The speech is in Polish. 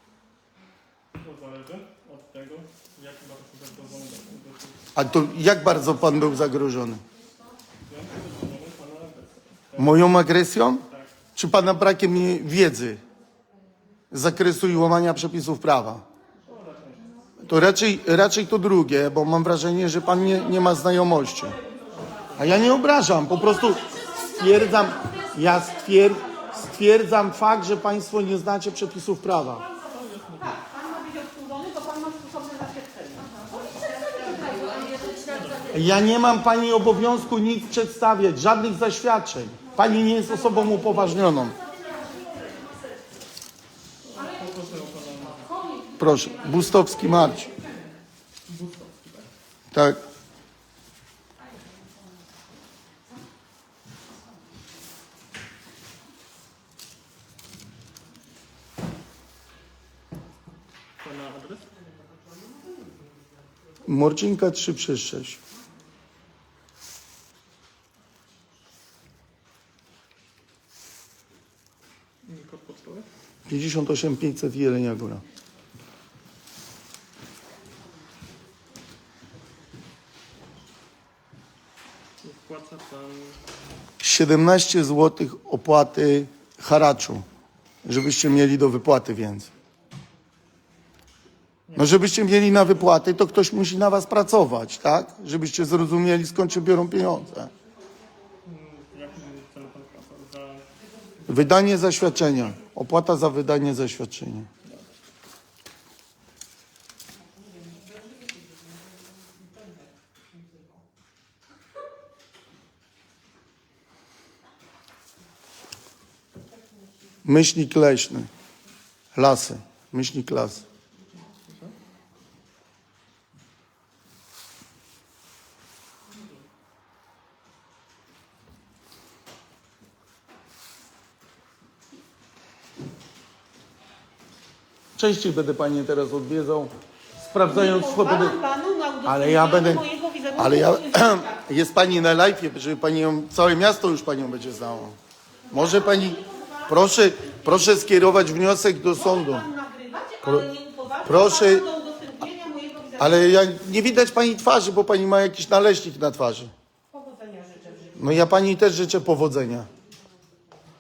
To zależy od tego, jak bardzo się zagrożony do A to jak bardzo pan był zagrożony? Moją agresją? Czy pana brakiem wiedzy z zakresu i łamania przepisów prawa? To raczej, raczej to drugie, bo mam wrażenie, że pan nie, nie ma znajomości. A ja nie obrażam, po prostu stwierdzam, ja stwier, stwierdzam fakt, że państwo nie znacie przepisów prawa. Tak, pan ma być obsłużony, bo pan ma stosowne zaświadczenie. Ja nie mam pani obowiązku nic przedstawiać, żadnych zaświadczeń. Pani nie jest osobą upoważnioną. Proszę, Bustowski Marcin. Tak. Morcinka 3 przez 6. 58 500 Jelenia Góra. Wpłaca pan 17 zł opłaty haraczu, żebyście mieli do wypłaty więcej. No żebyście mieli na wypłaty, to ktoś musi na was pracować, tak? Żebyście zrozumieli, skąd się biorą pieniądze. Mm? Za Wydanie zaświadczenia. Opłata za wydanie zaświadczenia. Myślnik leśny. Lasy. Myślnik las. Częściej będę Panie teraz odwiedzał, sprawdzając swobodę. Pozwalam panu na udostępnienie Ale ja będę. mojego wizerunku Ale ja. w. Jest pani na live, żeby pani ją. Całe miasto już panią będzie znało. Może pani. Proszę, proszę skierować wniosek do sądu. Pan nagrywać, ale nie upoważniam proszę- pana do udostępnienia mojego wizerunku. Ale ja nie widać pani twarzy, bo pani ma jakiś naleśnik na twarzy. Powodzenia życzę w życiu. No ja pani też życzę powodzenia.